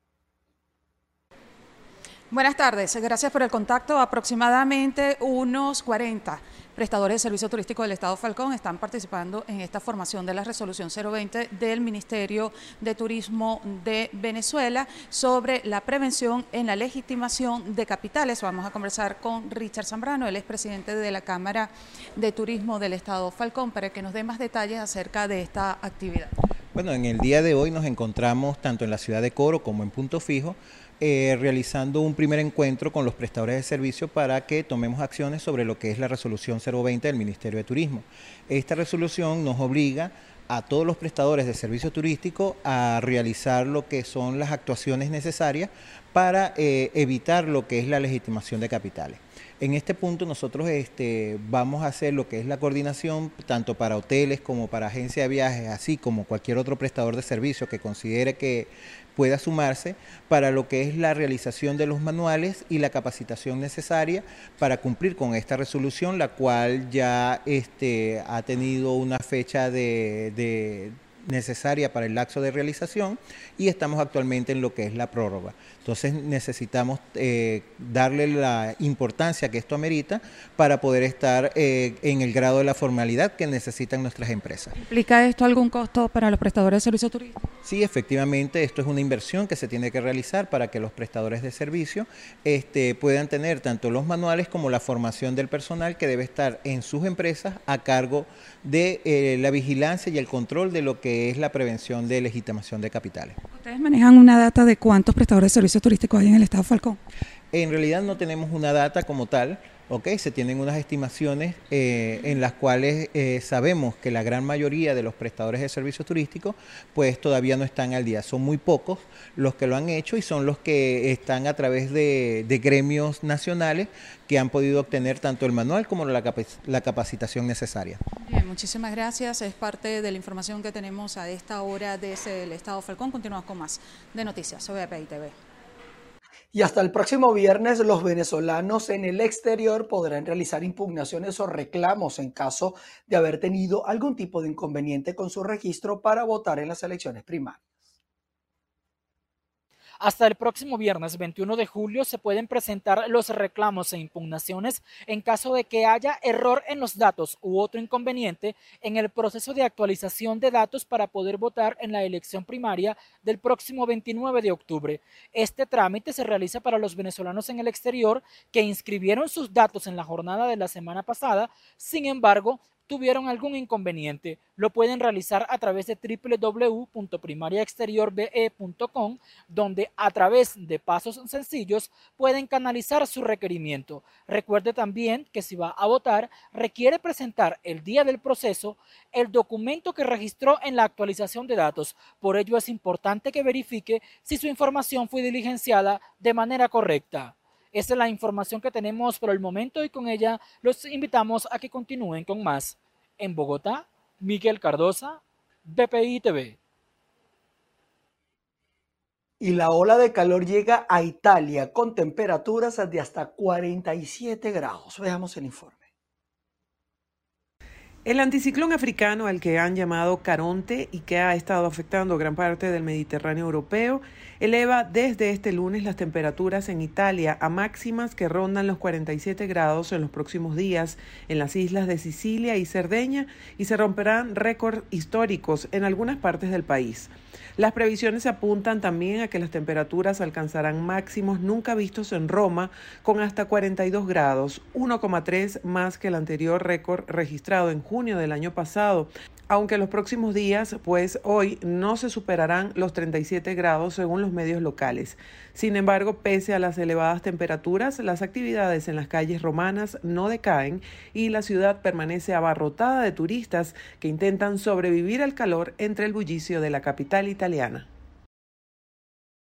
Buenas tardes, gracias por el contacto. Aproximadamente unos 40 prestadores de servicio turístico del Estado Falcón están participando en esta formación de la resolución 020 del Ministerio de Turismo de Venezuela sobre la prevención en la legitimación de capitales. Vamos a conversar con Richard Zambrano, él es presidente de la Cámara de Turismo del Estado Falcón, para que nos dé más detalles acerca de esta actividad. Bueno, en el día de hoy nos encontramos tanto en la ciudad de Coro como en Punto Fijo eh, realizando un primer encuentro con los prestadores de servicio para que tomemos acciones sobre lo que es la resolución 020 del Ministerio de Turismo. Esta resolución nos obliga a todos los prestadores de servicio turístico a realizar lo que son las actuaciones necesarias para eh, evitar lo que es la legitimación de capitales. En este punto nosotros este, vamos a hacer lo que es la coordinación tanto para hoteles como para agencias de viajes, así como cualquier otro prestador de servicio que considere que pueda sumarse para lo que es la realización de los manuales y la capacitación necesaria para cumplir con esta resolución, la cual ya este, ha tenido una fecha de necesaria para el lapso de realización y estamos actualmente en lo que es la prórroga. Entonces necesitamos eh, darle la importancia que esto amerita para poder estar eh, en el grado de la formalidad que necesitan nuestras empresas. ¿Implica esto algún costo para los prestadores de servicios turísticos? Sí, efectivamente, esto es una inversión que se tiene que realizar para que los prestadores de servicio este, puedan tener tanto los manuales como la formación del personal que debe estar en sus empresas a cargo de eh, la vigilancia y el control de lo que es la prevención de legitimación de capitales. ¿Ustedes manejan una data de cuántos prestadores de servicios turísticos hay en el estado Falcón? En realidad no tenemos una data como tal, ¿ok? Se tienen unas estimaciones eh, en las cuales eh, sabemos que la gran mayoría de los prestadores de servicios turísticos pues todavía no están al día. Son muy pocos los que lo han hecho y son los que están a través de, gremios nacionales que han podido obtener tanto el manual como la, la capacitación necesaria. Bien, muchísimas gracias. Es parte de la información que tenemos a esta hora desde el Estado Falcón. Continuamos con más de noticias sobre API TV. Y hasta el próximo viernes los venezolanos en el exterior podrán realizar impugnaciones o reclamos en caso de haber tenido algún tipo de inconveniente con su registro para votar en las elecciones primarias. Hasta el próximo viernes 21 de julio se pueden presentar los reclamos e impugnaciones en caso de que haya error en los datos u otro inconveniente en el proceso de actualización de datos para poder votar en la elección primaria del próximo 29 de octubre. Este trámite se realiza para los venezolanos en el exterior que inscribieron sus datos en la jornada de la semana pasada, sin embargo, tuvieron algún inconveniente, lo pueden realizar a través de www.primariaexteriorbe.com, donde a través de pasos sencillos pueden canalizar su requerimiento. Recuerde también que si va a votar, requiere presentar el día del proceso el documento que registró en la actualización de datos. Por ello es importante que verifique si su información fue diligenciada de manera correcta. Esa es la información que tenemos por el momento y con ella los invitamos a que continúen con más. En Bogotá, Miguel Cardosa, BPI TV. Y la ola de calor llega a Italia con temperaturas de hasta 47 grados. Veamos el informe. El anticiclón africano, al que han llamado Caronte y que ha estado afectando gran parte del Mediterráneo europeo, eleva desde este lunes las temperaturas en Italia a máximas que rondan los 47 grados en los próximos días en las islas de Sicilia y Cerdeña y se romperán récords históricos en algunas partes del país. Las previsiones apuntan también a que las temperaturas alcanzarán máximos nunca vistos en Roma con hasta 42 grados, 1,3 más que el anterior récord registrado en junio del año pasado, aunque los próximos días, pues hoy no se superarán los 37 grados según los medios locales. Sin embargo, pese a las elevadas temperaturas, las actividades en las calles romanas no decaen y la ciudad permanece abarrotada de turistas que intentan sobrevivir al calor entre el bullicio de la capital italiana.